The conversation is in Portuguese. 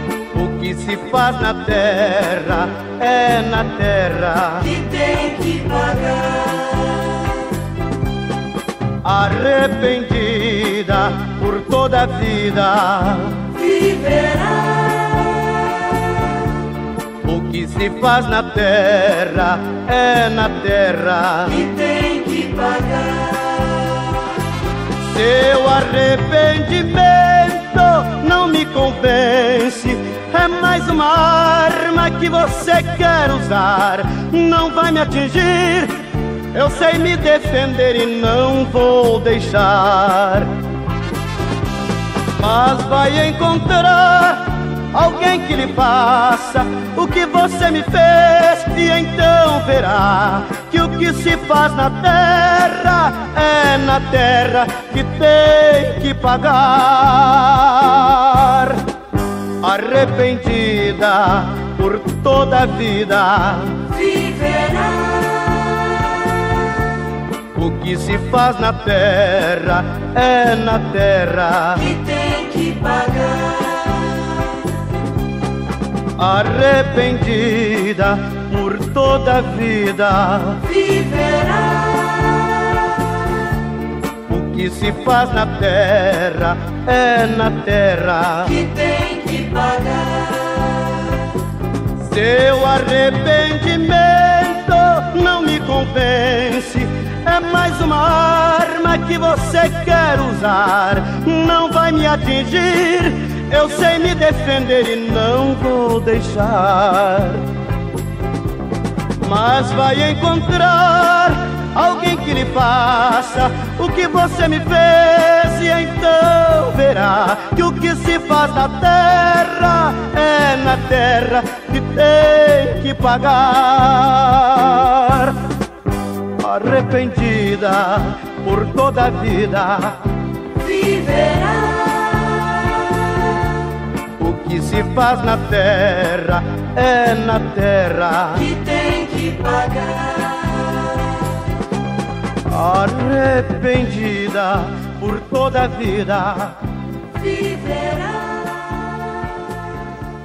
O que se faz na terra é na terra que tem que pagar. Arrependida por toda a vida viverá. O que se faz na terra é na terra que tem pagar. Seu arrependimento não me convence. É mais uma arma que você quer usar. Não vai me atingir. Eu sei me defender e não vou deixar. Mas vai encontrar alguém que lhe faça o que você me fez e então verá que o que se faz na terra é na terra que tem que pagar. Arrependida por toda a vida viverá. O que se faz na terra é na terra que tem que pagar arrependida por toda a vida viverá. O que se faz na terra é na terra que tem que pagar. Seu arrependimento não me convence. É mais uma arma que você quer usar. Não vai me atingir eu sei me defender e não vou deixar. Mas vai encontrar alguém que lhe faça o que você me fez e então verá que o que se faz na terra é na terra que tem que pagar. Arrependida por toda a vida viverá que se faz na terra é na terra que tem que pagar. Arrependida por toda a vida viverá.